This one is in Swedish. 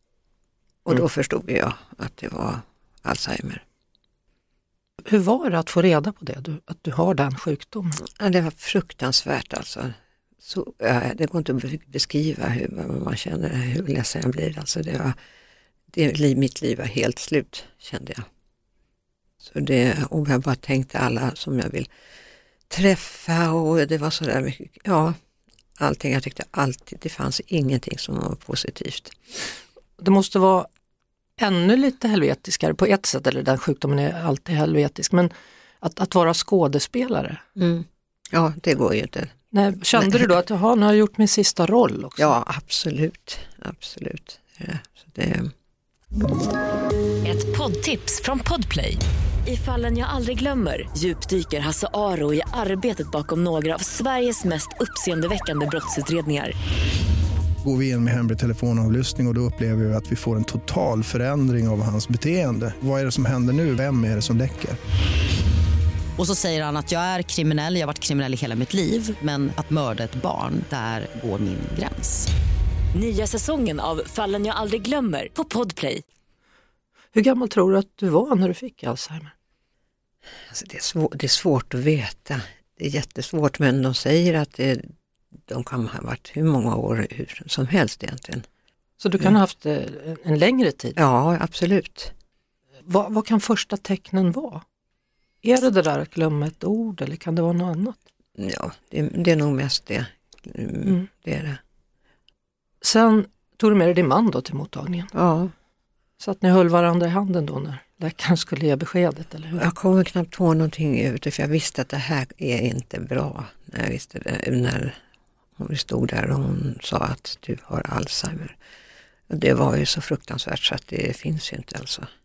Och Mm. då förstod jag att det var Alzheimer. Hur var det att få reda på det, du, att du har den sjukdomen? Ja, det var fruktansvärt alltså. Så, ja, det går inte att be- beskriva hur vad man känner, hur ledsen jag blir. Alltså, det var, det, li- mitt liv var helt slut kände jag. Så det, och jag bara tänkte alla som jag vill träffa och det var sådär mycket, ja, allting. Jag tyckte alltid, det fanns ingenting som var positivt. Det måste vara ännu lite helvetiskare på ett sätt, eller den sjukdomen är alltid helvetisk, men att, att vara skådespelare. Mm. Ja, det går ju inte. Nej, kände du då att jaha, nu har jag gjort min sista roll också? Ja, absolut. Absolut. Ja, så det, Ett poddtips från Podplay. I fallen jag aldrig glömmer djupdyker Hasse Aro i arbetet bakom några av Sveriges mest uppseendeväckande brottsutredningar. Går vi in med hemlig telefonavlyssning och, och då upplever vi att vi får en total förändring av hans beteende. Vad är det som händer nu? Vem är det som läcker? Och så säger han att jag är kriminell, jag har varit kriminell i hela mitt liv men att mörda ett barn, där går min gräns. Nya säsongen av Fallen jag aldrig glömmer på Podplay. Hur gammal tror du att du var när du fick Alzheimer? alltså det, är svår, det är svårt att veta. Det är jättesvårt men de säger att det, de kan ha varit hur många år hur som helst egentligen. Så du kan Mm. ha haft eh, en- en längre tid. Ja, absolut. Vad, vad kan första tecknen vara? Är det det där att glömma ett ord eller kan det vara något annat? Ja, det, det är nog mest det. Mm, Mm. det, är det. Sen tog du med dig din man då till mottagningen. Ja, Så att ni höll varandra i handen då när läkaren skulle ge beskedet, eller hur? jag kommer knappt ihåg någonting ut för jag visste att det här är inte bra. När jag visste det, när hon stod där och hon sa att du har Alzheimer. Och det var ju så fruktansvärt så att det finns ju inte alltså.